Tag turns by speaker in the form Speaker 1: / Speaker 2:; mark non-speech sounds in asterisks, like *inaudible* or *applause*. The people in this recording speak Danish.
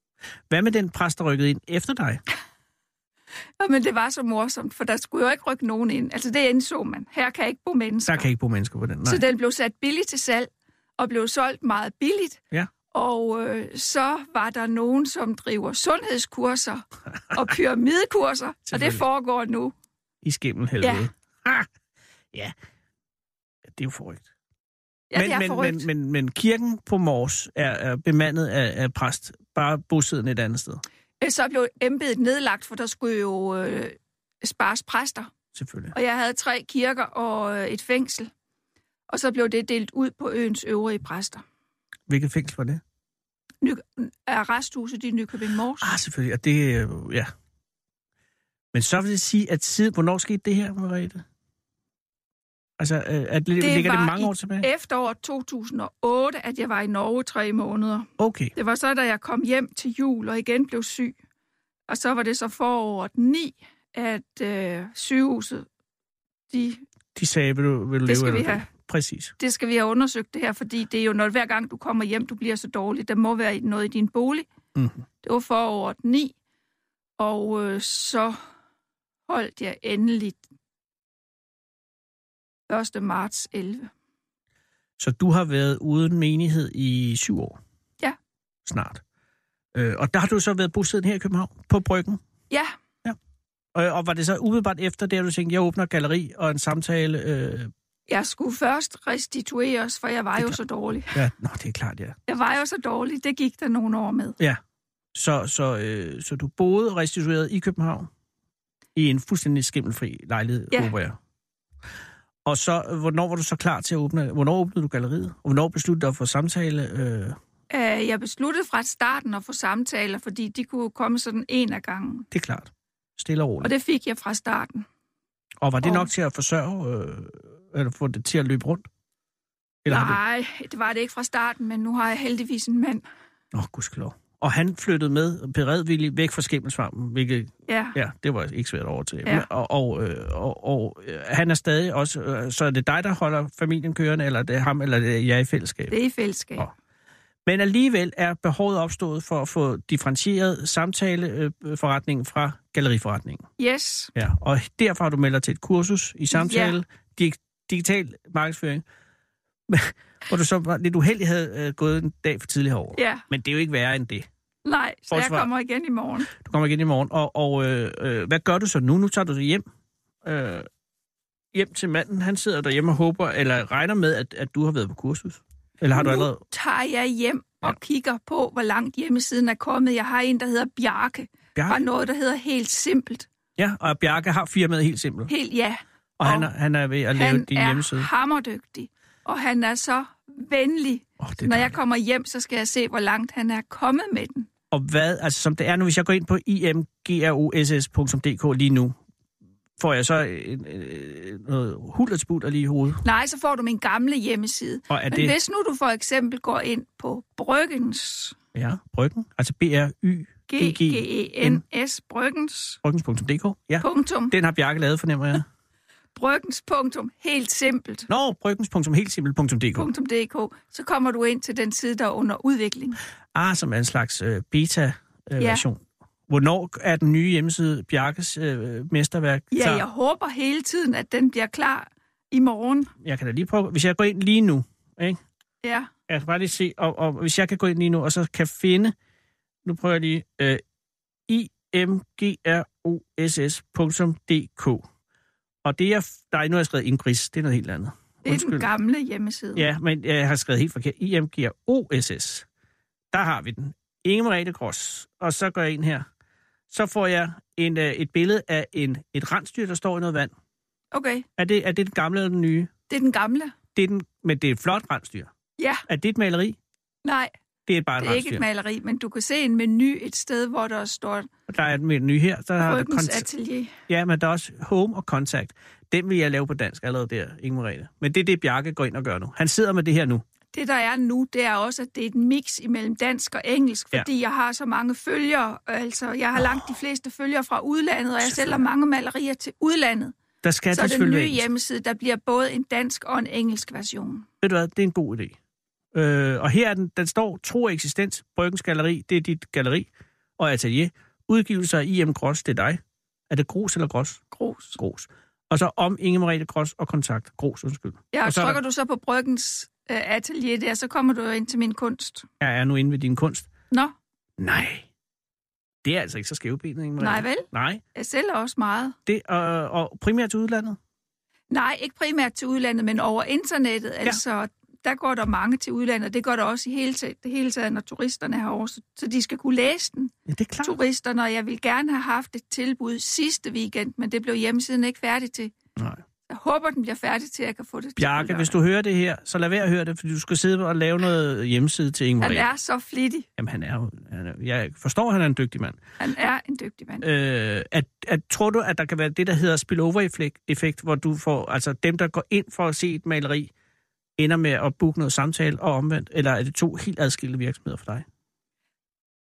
Speaker 1: Hvad med den præst, der rykkede ind efter dig?
Speaker 2: Ja, men det var så morsomt, for der skulle jo ikke rykke nogen ind. Altså det indså man. Her kan ikke bo mennesker.
Speaker 1: Der kan ikke bo mennesker på den. Nej.
Speaker 2: Så den blev sat billigt til salg, og blev solgt meget billigt.
Speaker 1: Ja.
Speaker 2: Og øh, så var der nogen, som driver
Speaker 1: *laughs*
Speaker 2: sundhedskurser og pyramidekurser, og det
Speaker 1: Selvfølgelig.
Speaker 2: foregår nu.
Speaker 1: I skimmelhelvede.
Speaker 2: Ja.
Speaker 1: Ha! ja. Ja, Det er jo forrygt.
Speaker 2: Ja, det er
Speaker 1: men,
Speaker 2: forrygt.
Speaker 1: men, men, men kirken på Mors er, er bemandet af, af præst, bare bosiddende et andet sted,
Speaker 2: Øh, Så blev embedet nedlagt, for der skulle jo øh, spares præster.
Speaker 1: selvfølgelig.
Speaker 2: Og jeg havde tre kirker og øh, et fængsel. Og så blev det delt ud på øens øvrige præster.
Speaker 1: Hvilket fængsel var det?
Speaker 2: Ny, er resthuset i Nykøbing Mors?
Speaker 1: Ah, selvfølgelig. Og det, øh, ja. Men så vil det sige, at siden... Hvornår skete det her, Mariette? Altså, øh, at, det ligger det
Speaker 2: var
Speaker 1: mange
Speaker 2: i
Speaker 1: år tilbage?
Speaker 2: Efteråret 2008, at jeg var i Norge tre måneder.
Speaker 1: Okay.
Speaker 2: Det var så, da jeg kom hjem til jul og igen blev syg. Og så var det så foråret 9, at øh, sygehuset, de,
Speaker 1: De sagde, vil du, vil du
Speaker 2: det,
Speaker 1: leve
Speaker 2: skal vi
Speaker 1: eller dø?
Speaker 2: have,
Speaker 1: Præcis.
Speaker 2: det skal vi have undersøgt det her, fordi det er jo noget, hver gang du kommer hjem, du bliver så dårlig. Der må være noget i din bolig.
Speaker 1: Mhm.
Speaker 2: Det var foråret 9, og øh, så holdt jeg endelig 1. marts 11.
Speaker 1: Så du har været uden menighed i syv år?
Speaker 2: Ja.
Speaker 1: Snart. Øh, og der har du så været bosiddende her i København, på Bryggen.
Speaker 2: Ja,
Speaker 1: Og, og var det så umiddelbart efter det, at du tænkte, jeg åbner et galleri og en samtale? Øh,
Speaker 2: jeg skulle først restitueres, for jeg var jo så dårlig.
Speaker 1: ja, nå, det er klart, ja.
Speaker 2: Jeg var jo så dårlig, det gik der nogle år med.
Speaker 1: Så, så, øh, så du boede og restituerede i København i en fuldstændig skimmelfri lejlighed,
Speaker 2: Ja.
Speaker 1: håber jeg. Og så, øh, hvornår var du så klar til at åbne? Hvornår åbnede du galleriet? Og hvornår besluttede du dig for samtale? Øh,
Speaker 2: Øh, Jeg besluttede fra starten at få samtaler, fordi de kunne komme sådan en af gangen.
Speaker 1: det er klart. Stille og roligt.
Speaker 2: Og det fik jeg fra starten.
Speaker 1: Og var det
Speaker 2: Og-
Speaker 1: nok til at forsørge, øh, eller få det til at løbe rundt? Eller har
Speaker 2: Nej, det var det ikke fra starten, men nu har jeg heldigvis en mand.
Speaker 1: du... Nå, gudskelov. Og han flyttede med beredvilligt væk fra skimmelsvampen, hvilket,
Speaker 2: Ja,
Speaker 1: ja, det var ikke svært at overtage.
Speaker 2: Ja.
Speaker 1: Men- Og, og, øh, og, og øh, han er stadig også, øh, så er det dig, der holder familien kørende, eller det er ham, eller det er jer i fællesskab?
Speaker 2: det er i fællesskab.
Speaker 1: Nå. Men alligevel er behovet opstået for at få differentieret samtaleforretningen fra galleriforretningen.
Speaker 2: Yes,
Speaker 1: Ja, og derfor har du meldt dig til et kursus i samtale, ja. dig- digital markedsføring, *laughs* hvor du så var lidt uheldig havde øh, gået en dag for tidligt herover.
Speaker 2: ja,
Speaker 1: Men det er jo ikke værre end det.
Speaker 2: nej, så jeg
Speaker 1: Forsvar.
Speaker 2: kommer igen i morgen.
Speaker 1: Du kommer igen i morgen, og, og øh, øh, hvad gør du så nu? Nu tager du så hjem, øh, hjem til manden. Han sidder derhjemme og håber, eller regner med, at, at du har været på kursus. Eller har du
Speaker 2: nu
Speaker 1: allerede...
Speaker 2: tager jeg hjem og kigger på, hvor langt hjemmesiden er kommet. Jeg har en, der hedder Bjarke, og
Speaker 1: Bjarke?
Speaker 2: noget, der hedder Helt Simpelt.
Speaker 1: Ja, og Bjarke har firmaet helt simpelt.
Speaker 2: Helt ja,
Speaker 1: Og han, er-
Speaker 2: og
Speaker 1: han er ved at lave
Speaker 2: han
Speaker 1: din
Speaker 2: er
Speaker 1: hjemmeside.
Speaker 2: hammerdygtig, og han er så venlig.
Speaker 1: Oh, det er
Speaker 2: Når jeg
Speaker 1: dejligt.
Speaker 2: kommer hjem, så skal jeg se, hvor langt han er kommet med den.
Speaker 1: Og hvad, altså som det er nu, hvis jeg går ind på imgross.dk lige nu, får jeg så en, øh, noget hullersputter lige i hovedet.
Speaker 2: Nej, så får du min gamle hjemmeside.
Speaker 1: Og er
Speaker 2: Men
Speaker 1: det,
Speaker 2: hvis nu du for eksempel går ind på Bryggens,
Speaker 1: ja, bryggen, altså bry,
Speaker 2: E. G-G-E-N-S, Bryggens,
Speaker 1: bryggens.dk, E ja.
Speaker 2: punktum,
Speaker 1: Den har Bjarke lavet, fornemmer jeg.
Speaker 2: Bryggens, punktum, helt simpelt,
Speaker 1: Nå, bryggens.heltsimpel.dk.
Speaker 2: punktum DK, så kommer du ind til den side, der er under udvikling.
Speaker 1: Ah, som er en slags øh, beta-version. Øh,
Speaker 2: Ja.
Speaker 1: version. Hvornår er den nye hjemmeside Bjarkes øh, mesterværk
Speaker 2: Ja,
Speaker 1: klar?
Speaker 2: jeg håber hele tiden, at den bliver klar i morgen.
Speaker 1: Jeg kan da lige prøve, hvis jeg går ind lige nu, ikke?
Speaker 2: Ja,
Speaker 1: Jeg skal bare lige se, og, og hvis jeg kan gå ind lige nu, og så kan finde, nu prøver jeg lige, øh, imgross.dk. Og det jeg, nej, nu har jeg skrevet ingris, det er noget helt andet.
Speaker 2: det er den gamle hjemmeside.
Speaker 1: Ja, men jeg har skrevet helt forkert. IMGROSS. Der har vi den. Inge Merete Gross. Og så går jeg ind her. Så får jeg en, øh, et billede af en, et rensdyr, der står i noget vand.
Speaker 2: Okay,
Speaker 1: Er det, er det den gamle eller den nye?
Speaker 2: det er den gamle.
Speaker 1: Det er den, men det er et flot rensdyr.
Speaker 2: Ja,
Speaker 1: Er det et maleri?
Speaker 2: nej,
Speaker 1: Det er bare
Speaker 2: Det
Speaker 1: et
Speaker 2: er ikke et
Speaker 1: rensdyr.
Speaker 2: maleri, men du kan se en menu et sted, hvor der står
Speaker 1: Der er et menu her. Der har
Speaker 2: Ryggens
Speaker 1: kont-
Speaker 2: Atelier.
Speaker 1: ja, men der er også home og contact. Den vil jeg lave på dansk allerede der, Inge Merete. Men det er det, Bjarke går ind og gør nu. Han sidder med det her nu.
Speaker 2: Det, der er nu, det er også, at det er et mix imellem dansk og engelsk,
Speaker 1: Ja.
Speaker 2: fordi jeg har så mange følgere. Altså, jeg har langt de fleste følgere fra udlandet, og jeg sælger mange malerier til udlandet.
Speaker 1: Der skal
Speaker 2: så
Speaker 1: det
Speaker 2: den nye
Speaker 1: selvfølgelig være engelsk.
Speaker 2: hjemmeside, der bliver både en dansk og en engelsk version.
Speaker 1: Ved du hvad, det er en god idé. Øh, og her er den, den står tro og eksistens, Bryggens Galeri, det er dit galeri, og atelier. Udgivelser af I.M. Gros, det er dig. Er det Gros eller Gros?
Speaker 2: Grus.
Speaker 1: Gros. Og så om Inge Merete Gros og kontakt. Gros, undskyld.
Speaker 2: Ja, og
Speaker 1: og så er
Speaker 2: trykker
Speaker 1: der-
Speaker 2: du så på Bryggens øh, atelier der, så kommer du jo ind til min kunst.
Speaker 1: Jeg er nu inde ved din kunst.
Speaker 2: Nå,
Speaker 1: Nej. Det er altså ikke så skævbenet, Inge Merete.
Speaker 2: Nej, vel?
Speaker 1: Nej.
Speaker 2: jeg sælger også meget.
Speaker 1: Det, og, og primært til udlandet.
Speaker 2: Nej, ikke primært til udlandet, men over internettet. Altså, der går der mange til udlandet. Det går der også i hele, ta- det hele taget, når turisterne er herovre. Så- Så de skal kunne læse den,
Speaker 1: Ja, det er klart.
Speaker 2: turisterne. Og jeg ville gerne have haft et tilbud sidste weekend, men det blev hjemmesiden ikke færdig til.
Speaker 1: Nej.
Speaker 2: Jeg håber, den bliver færdig til, at jeg kan få det til.
Speaker 1: Bjarke,
Speaker 2: lørdag.
Speaker 1: hvis du hører det her, så lad være at høre det, for du skal sidde og lave noget hjemmeside til Inge
Speaker 2: Han
Speaker 1: Merete.
Speaker 2: er så flittig.
Speaker 1: Jamen, han er jo... Han er, jeg forstår, at han er en dygtig mand.
Speaker 2: Han er en dygtig mand.
Speaker 1: Øh, at, at, tror du, at der kan være det, der hedder spillover-effekt, hvor du får... Altså, dem, der går ind for at se et maleri, ender med at booke noget samtale og omvendt? Eller er det to helt adskilte virksomheder for dig?